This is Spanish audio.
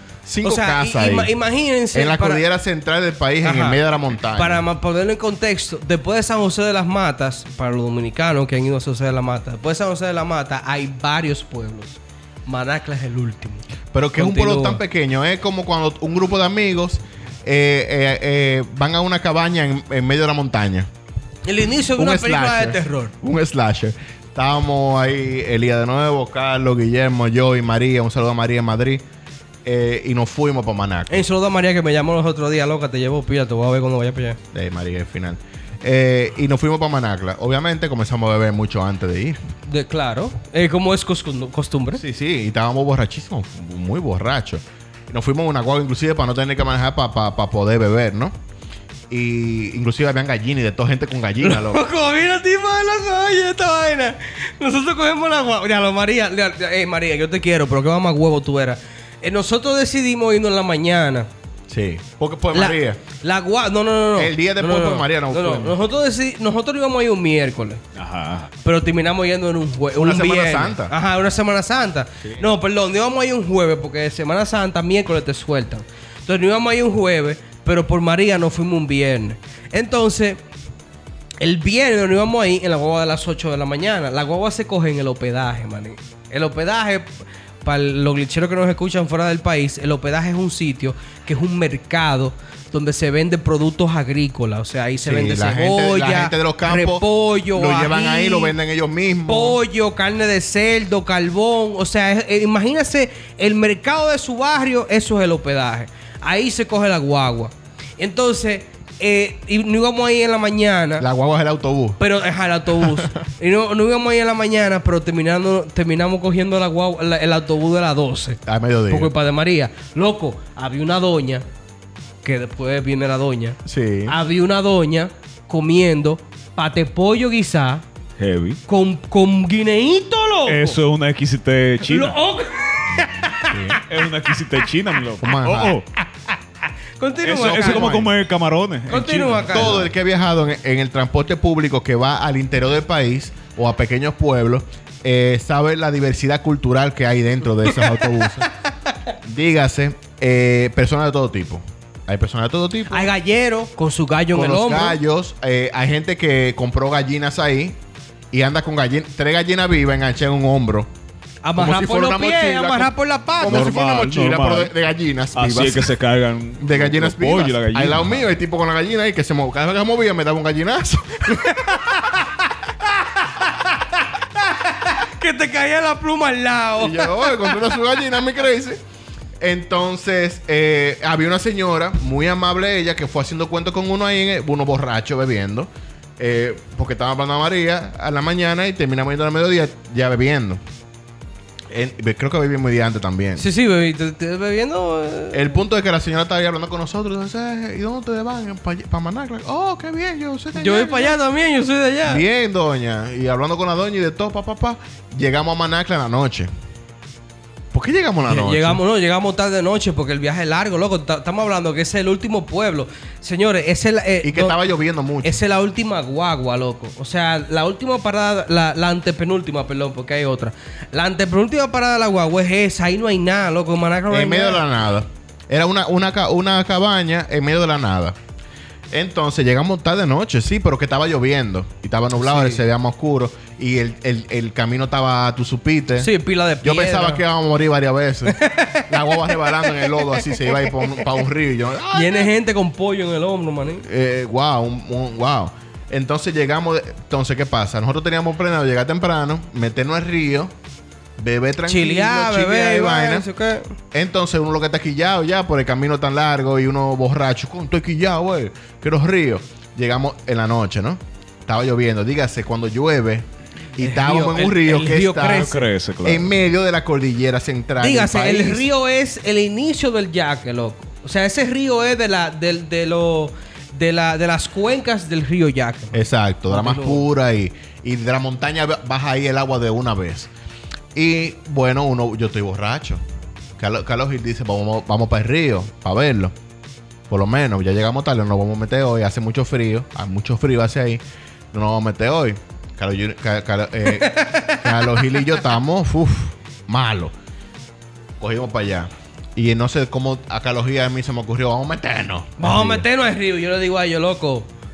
cinco O sea, casas i- ima- ahí, imagínense. en la para- cordillera central del país, en Ajá. el medio de la montaña. Para ma- ponerlo en contexto, después de San José de las Matas, para los dominicanos que han ido a San José de las Matas, después de San José de las Matas hay varios pueblos. Manacla es el último. Pero que es un pueblo Continúa. tan pequeño. Es como cuando un grupo de amigos eh, eh, eh, van a una cabaña en, en medio de la montaña. El inicio de un una película de terror. Un slasher. Estábamos ahí, Elías de nuevo, Carlos, Guillermo, yo y María. Un saludo a María en Madrid. Eh, y nos fuimos para Manacla. En saludo a María que me llamó los otros días, loca, te llevo pilla, te voy a ver cuando vaya para allá. De María, el final. Eh, y nos fuimos para Manacla. Obviamente comenzamos a beber mucho antes de ir. De, claro, eh, como es costum- costumbre. Sí, sí, y estábamos borrachísimos, muy borrachos. Y Nos fuimos a una guagua inclusive para no tener que manejar para poder beber, ¿no? Y inclusive habían gallinas y de toda gente con gallinas, loco. Loco, mira, tipo de loco, oye, esta vaina. Nosotros cogemos la guagua. Ya, lo María, ya, ya, eh, María, yo te quiero, pero qué más huevo tú eras. Eh, nosotros decidimos irnos en la mañana. Sí. Porque fue la, María. La gua- no, no, no, no. El día después por María no fuimos. Nosotros, deci- nosotros íbamos a ir un miércoles, Ajá. pero terminamos yendo en un jueves. Una un Semana viernes. Santa. Ajá, una Semana Santa. No, perdón, no íbamos a ir un jueves, porque Semana Santa, miércoles te sueltan. Entonces no íbamos a ir un jueves, pero por María nos fuimos un viernes. Entonces, el viernes nos íbamos ahí en la guagua de las 8 de la mañana. La guagua se coge en el hospedaje, maní. El hospedaje, para los glitcheros que nos escuchan fuera del país, el hospedaje es un sitio que es un mercado donde se venden productos agrícolas. O sea, ahí se Sí, vende la cebolla, gente, la gente de los campos repollo, lo llevan ají, ahí, lo venden ellos mismos. Pollo, carne de cerdo, carbón. O sea, es- eh, imagínense, el mercado de su barrio, eso es el hospedaje. Ahí se coge la guagua. Entonces, eh, y no íbamos ahí en la mañana. La guagua es el autobús. Pero es al autobús. y no, no íbamos ahí en la mañana, pero terminando, terminamos cogiendo la guagua- la- el autobús de las 12. A mediodía. Por culpa de María. Loco, había una doña, que después viene la doña. Sí. Había una doña comiendo pate pollo guisá Heavy. con, con guineíto, loco. oh, Eso es una exquisitez china. Loco. Es una exquisitez china, mi loco. Con manjar. Oh, oh. Continúa. Eso, eso es Carlos. como comer camarones. en Continúa, China. Carlos. Todo el que ha viajado en, en el transporte público que va al interior del país o a pequeños pueblos eh, sabe la diversidad cultural que hay dentro de esos autobuses. Dígase, eh, personas de todo tipo. Hay personas de todo tipo. Hay gallero con su gallo con en el los hombro. gallos. eh, hay gente que compró gallinas ahí y anda con gallinas, tres gallinas vivas enganchadas en un hombro. Amarrar Como si por fuera los una pies, mochila, amarrar como- por la pata. Ah, Como si fuera una Normal, mochila, normal. pero de, de gallinas Así vivas. es que se cargan De los gallinas pollos vivas. y la gallina. Al lado mío, el tipo con la gallina ahí que se movía. Cada vez que se movía me daba un gallinazo. Que te caía la pluma al lado. Y yo, oye, compré una su gallina, mi crazy. Entonces, eh, había una señora, muy amable ella, que fue haciendo cuentos con uno ahí, en el- uno borracho bebiendo. eh, porque estaba hablando a María a la mañana y terminamos yendo al mediodía ya bebiendo. En- creo que bebí muy día antes también. Sí, sí, bebé. Te, te- bebiendo. eh, El punto es que la señora estaba ahí hablando con nosotros. Entonces, ¿y dónde ustedes van? ¿Para Manacla? Oh, qué bien, yo sé que yo voy ya- para allá también, yo soy de allá. Bien, doña. Y hablando con la doña y de todo, papá, papá. Llegamos a Manacla en la noche. ¿Por qué llegamos en la noche? Llegamos, no, llegamos tarde de noche porque el viaje es largo, loco. Ta- Estamos hablando que ese es el último pueblo. Señores, ese es el. eh, Y que no, estaba lloviendo mucho. Esa es la última guagua, loco. O sea, la última parada, la, la antepenúltima, perdón, porque hay otra. La antepenúltima parada de la guagua es esa. Ahí no hay nada, loco. En Manacro no hay en medio de nada. la nada. Era una, una, ca- una cabaña en medio de la nada. Entonces llegamos tarde de noche, sí, pero que estaba lloviendo. Y estaba nublado, Sí. se veía más oscuro. Y el, el- el camino estaba, tú supiste. Sí, pila de Yo piedra. pensaba que íbamos a morir varias veces. la guagua rebalando en el lodo, así se iba a ir para un, pa' un río. Y yo, ¡ay, Tiene gente con pollo en el hombro, maní. Eh, wow, un- un- wow. Entonces llegamos. de- Entonces, ¿qué pasa? Nosotros teníamos planeado llegar temprano, meternos al río, beber tranquilo, Chilear, chilear bebé, y vaina. vaina. ¿qué? Entonces, uno lo que está quillado ya por el camino tan largo y uno borracho, con estoy quillado, güey, quiero río. Llegamos en la noche, ¿no? Estaba lloviendo. Dígase, cuando llueve y El estábamos río, en un el- río el que río está crece. Crece, claro. Pues, en medio de la cordillera central. del Dígase, el país. río es el inicio del yaque, loco. O sea, ese río es de la, del- de, lo- de la, de las cuencas del río yaque. Exacto, de la más Continúa. pura y, y de la montaña ba- baja ahí el agua de una vez. Y bueno, uno, yo estoy borracho. Carlos, Carlos Gil dice, vamos, vamos para el río, para verlo. Por lo menos, ya llegamos tarde, no nos vamos a meter hoy, hace mucho frío, hay mucho frío hace ahí, no nos vamos a meter hoy. Carlos, Gil- Ca- Carlos, eh, Carlos Gil y yo estamos, uff, malos. Cogimos para allá. Y no sé cómo a Carlos Gil y a mí se me ocurrió, vamos a meternos. Vamos a Al río. meternos al río. Yo le digo a ellos, loco.